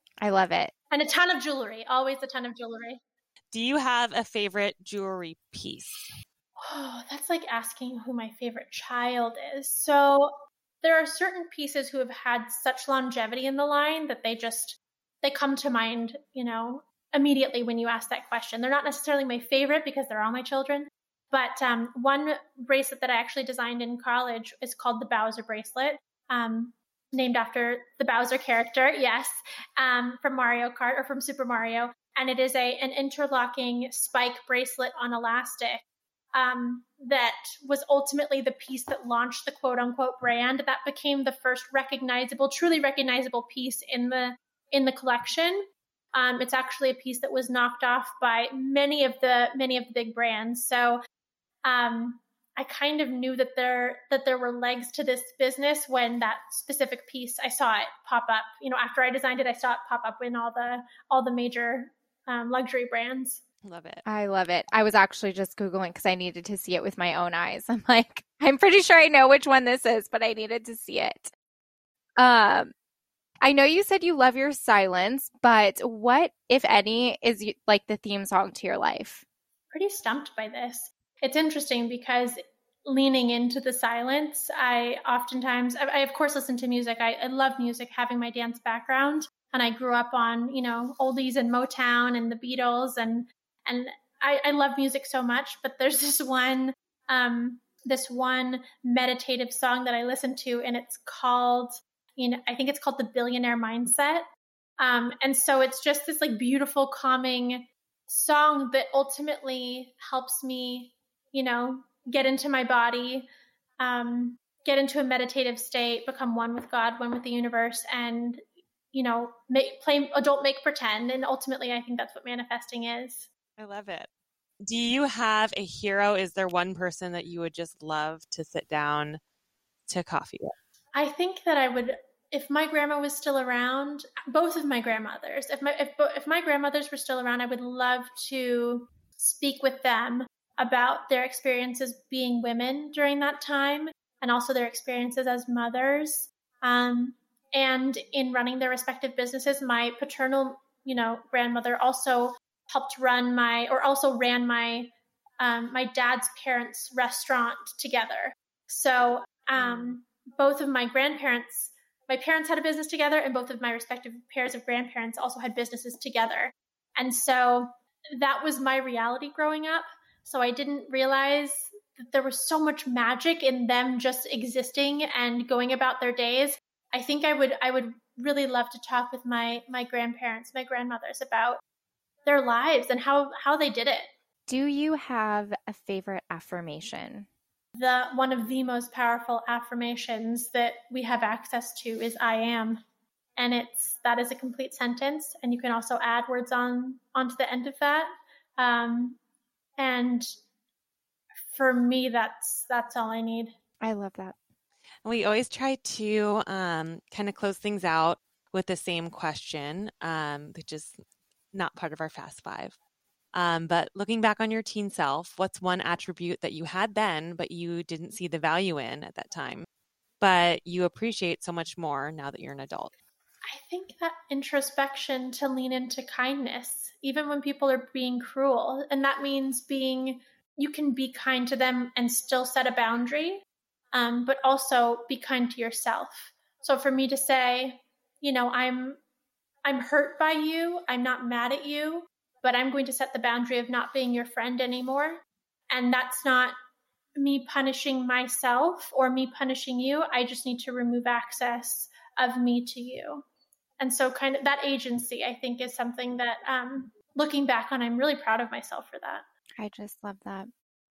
I love it. And a ton of jewelry, always a ton of jewelry. Do you have a favorite jewelry piece? Oh, that's like asking who my favorite child is. So there are certain pieces who have had such longevity in the line that they just they come to mind, you know, immediately when you ask that question. They're not necessarily my favorite because they're all my children, but um, one bracelet that I actually designed in college is called the Bowser bracelet, um, named after the Bowser character, yes, um, from Mario Kart or from Super Mario. And it is a an interlocking spike bracelet on elastic um, that was ultimately the piece that launched the quote unquote brand. That became the first recognizable, truly recognizable piece in the in the collection. Um, it's actually a piece that was knocked off by many of the many of the big brands. So um, I kind of knew that there that there were legs to this business when that specific piece I saw it pop up. You know, after I designed it, I saw it pop up in all the all the major um, luxury brands. Love it. I love it. I was actually just Googling because I needed to see it with my own eyes. I'm like, I'm pretty sure I know which one this is, but I needed to see it. Um, I know you said you love your silence, but what, if any, is like the theme song to your life? Pretty stumped by this. It's interesting because leaning into the silence, I oftentimes, I, I of course listen to music. I, I love music, having my dance background, and I grew up on you know oldies and Motown and the Beatles, and and I, I love music so much. But there's this one, um, this one meditative song that I listen to, and it's called you know, I think it's called the billionaire mindset. Um, and so it's just this like beautiful, calming song that ultimately helps me, you know, get into my body, um, get into a meditative state, become one with God, one with the universe, and you know, make play adult make pretend. And ultimately, I think that's what manifesting is. I love it. Do you have a hero? Is there one person that you would just love to sit down to coffee with? I think that I would if my grandma was still around, both of my grandmothers, if my if, if my grandmothers were still around, I would love to speak with them about their experiences being women during that time and also their experiences as mothers. Um, and in running their respective businesses, my paternal, you know, grandmother also helped run my, or also ran my, um, my dad's parents' restaurant together. So um, both of my grandparents my parents had a business together, and both of my respective pairs of grandparents also had businesses together. And so that was my reality growing up. So I didn't realize that there was so much magic in them just existing and going about their days. I think I would I would really love to talk with my my grandparents, my grandmothers about their lives and how how they did it. Do you have a favorite affirmation? the one of the most powerful affirmations that we have access to is I am. And it's that is a complete sentence, and you can also add words on onto the end of that. Um, and for me, that's that's all I need. I love that. We always try to um, kind of close things out with the same question, um, which is not part of our Fast Five. Um, but looking back on your teen self, what's one attribute that you had then, but you didn't see the value in at that time, but you appreciate so much more now that you're an adult? I think that introspection to lean into kindness, even when people are being cruel. And that means being, you can be kind to them and still set a boundary, um, but also be kind to yourself. So for me to say, you know, I'm, I'm hurt by you. I'm not mad at you but I'm going to set the boundary of not being your friend anymore. And that's not me punishing myself or me punishing you. I just need to remove access of me to you. And so, kind of that agency, I think, is something that um, looking back on, I'm really proud of myself for that. I just love that.